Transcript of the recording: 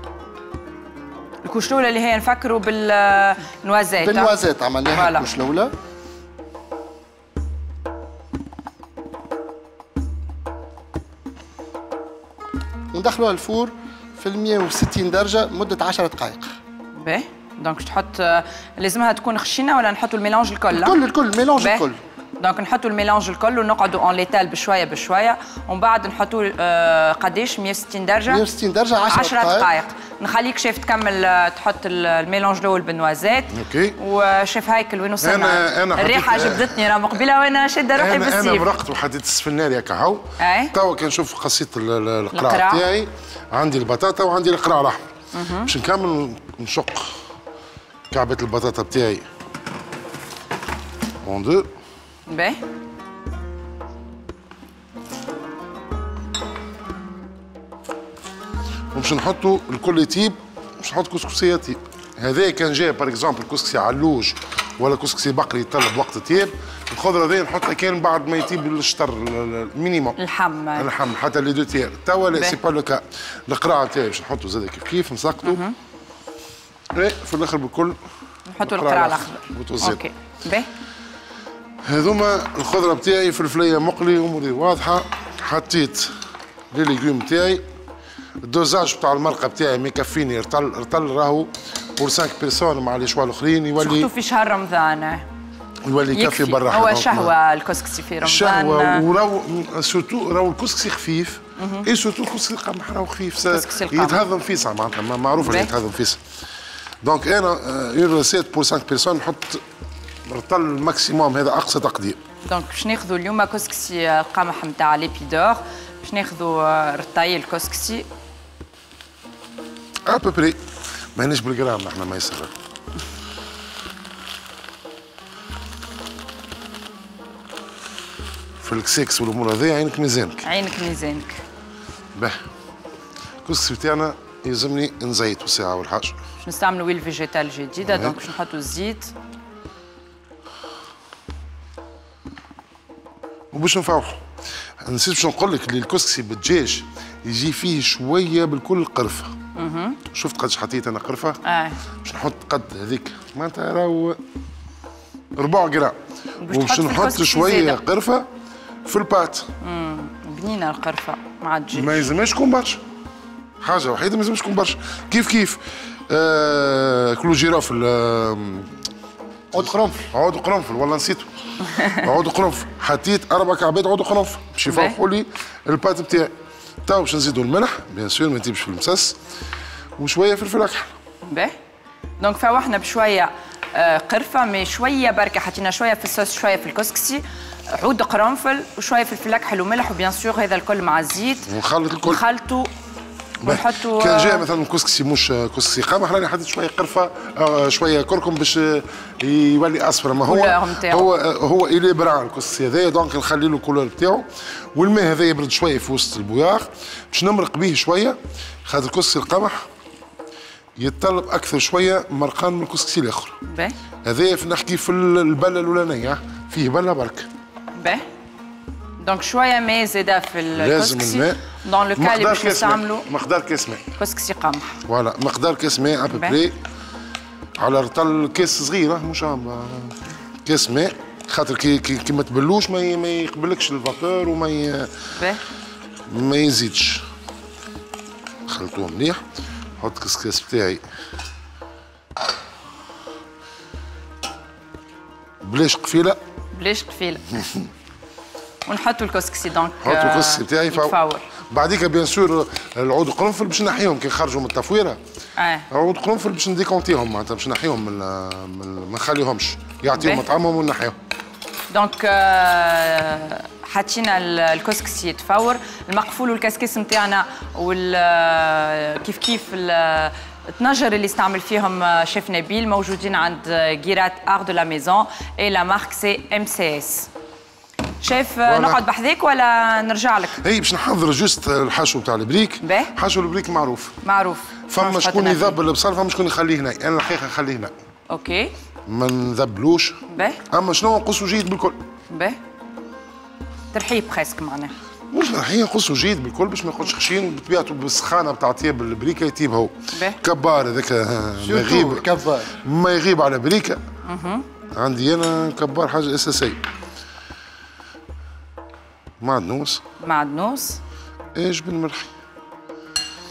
الكوش الاولى اللي هي نفكروا بالنوازات بالنوازات عملناها الكوش الاولى وندخلوها الفور في 160 درجة مدة 10 دقائق. باهي. دونك تحط لازمها تكون خشينة ولا نحطوا الميلانج الكل الكل الكل الميلانج الكل. دونك نحطوا الميلانج الكل ونقعدوا اون ليتال بشوية بشوية ومن بعد نحطوا آه قداش 160 درجة. 160 درجة 10 10 دقائق. نخليك شيف تكمل آه، تحط الميلانج الأول بالنوازات أوكي. وشيف هايكل وين وصلنا أنا أنا الريحة عجبتني راه مقبلة وأنا شاده روحي بالسيف أنا مرقت وحطيت السفناري هكا هاو. توا كي نشوف قصيت القراع تاعي. عندي البطاطا وعندي القراع الاحمر باش نكمل نشق كعبة البطاطا بتاعي. اون دو باهي. وباش نحطوا الكل تيب باش نحط كسكسيه تيب هذا كان جاي بار اكزومبل كسكسي علوج ولا كسكسي بقري يطلب وقت طيب الخضرة هذه نحطها كان بعد ما يطيب الشطر المينيموم الحم. الحم حتى لي دو تير. توا لا سي با لو كا القراع تاعي باش نحطه زاد كيف كيف نسقطه اي في الآخر بالكل نحطوا القراع الاخضر أوكي. باهي هذوما الخضرة بتاعي فلفلية مقلي أموري واضحة. حطيت لي ليغوم تاعي الدوزاج بتاع المرقه بتاعي ما يكفيني رطل رطل راهو بور 5 بيرسون مع لي شوا الأخرين يولي سورتو في شهر رمضان؟ يولي يكفي. برا هو شهوة الكسكسي في رمضان. شهوه وراو سورتو راهو الكسكسي خفيف إي سورتو الكسكسي القمح راهو خفيف. يتهضم فيسع معناتها معروف اللي يتهضم فيسع دونك أنا اون روسيت بور 5 بيرسون نحط رطل ماكسيموم هذا أقصى تقدير. دونك باش ناخذوا اليوم؟ كسكسي القمح نتاع ليبيدور باش ناخذوا رطاي الكسكسي ابوبري ماهناش بالجرام إحنا ما يصير في الكسيكس والامور هذه عينك ميزانك عينك ميزانك به الكسكسي بتاعنا يلزمني نزيتو ساعه اول حاجة باش نستعملوا ويل فيجيتال جديده دونك باش نحطوا الزيت وباش نفوحوا نسيت باش نقول لك اللي الكسكسي بالدجاج يجي فيه شوية بالكل قرفه شفت قداش حطيت أنا قرفة؟ آه. باش نحط قد هذيك. معناتها راهو ربع غرام. وباش نحط شوية قرفة في البات بنينه القرفة. مع الدجاج ما يلزمهاش تكون برشا. حاجة وحيدة ما يلزمش تكون برشا. كيف كيف؟ آه كلو جيروف عود قرنفل. عود قرنفل والله نسيته. عود قرنفل. حطيت أربع كعبات عود قرنفل. باش يفوقوا لي البات بتاعي. تو باش نزيدوا الملح بيان سور ما نجيبش في المسس وشوية فلفل أكحل. باهي. دونك فوحنا بشوية آه، قرفة مي شوية بركة. حطينا شوية في الصوص شوية في الكسكسي عود قرنفل وشوية فلفل أكحل وملح وبيان سور هذا الكل مع الزيت. ونخلط الكل. نخلطوا ونحطوا كان جاي مثلا كسكسي مش كسكسي قمح راني حطيت شوية قرفة آه، شوية كركم باش يولي أصفر. ما هو هو هو الي بران الكسكسي هذايا دونك نخلي له الكولور نتاعو والماء هذا يبرد شوية في وسط البوياغ باش نمرق به شوية. خاطر الكسكسي القمح يتطلب أكثر شوية مرقان من الكسكسي الآخر. هذايا نحكي في البلة الأولانية فيه بلة برك. باهي دونك شوية ماء زاده في لازم الماء دون لو كالي باش نستعملوا مقدار كاس ماء كسكسي قمح فوالا مقدار كاس ماء ابوبري على رطل كاس صغيره مش كاس ماء خاطر كي كي, كي ما تبلوش ما ما يقبلكش الفابور وما ي... ما يزيدش خلطوه مليح نحط كسكاس بتاعي بلاش قفيله بلاش قفيله ونحطوا الكسكسي دونك نحطوا الكسكسي بتاعي يتفور بعديك بيان سور العود القرنفل باش نحيهم كي خرجوا من التفويرة. آه. العود القرنفل باش نديكونتيهم معناتها باش نحيهم من ما نخليهمش. يعطيهم مطعمهم ونحيهم. دونك حطينا الكسكسي يتفور المقفول والكسكس نتاعنا وال كيف كيف التنجر اللي استعمل فيهم شيف نبيل موجودين عند جيرات ار دو لا ميزون اي لا مارك سي ام سي اس شايف نقعد بحذاك ولا نرجع لك؟ هي باش نحضر جوست الحشو بتاع البريك. حشو البريك معروف. معروف. فما شكون يذب البصل فما شكون يخليه هنا. أنا الحقيقة نخليه هنا. أوكي. ما نذبلوش. باهي. أما شنو نقصوا جيد بالكل. باهي. ترحيب بريسك معناها. مش ترحيب نقصوا جيد بالكل باش ما يقعدش خشين بطبيعته بالسخانة بتاع طياب البريكة يطيب هو. كبار هذاك ما يغيب. كبار. ما يغيب على بريكة. عندي أنا كبار حاجة اساسيه معدنوس معدنوس إيه جبن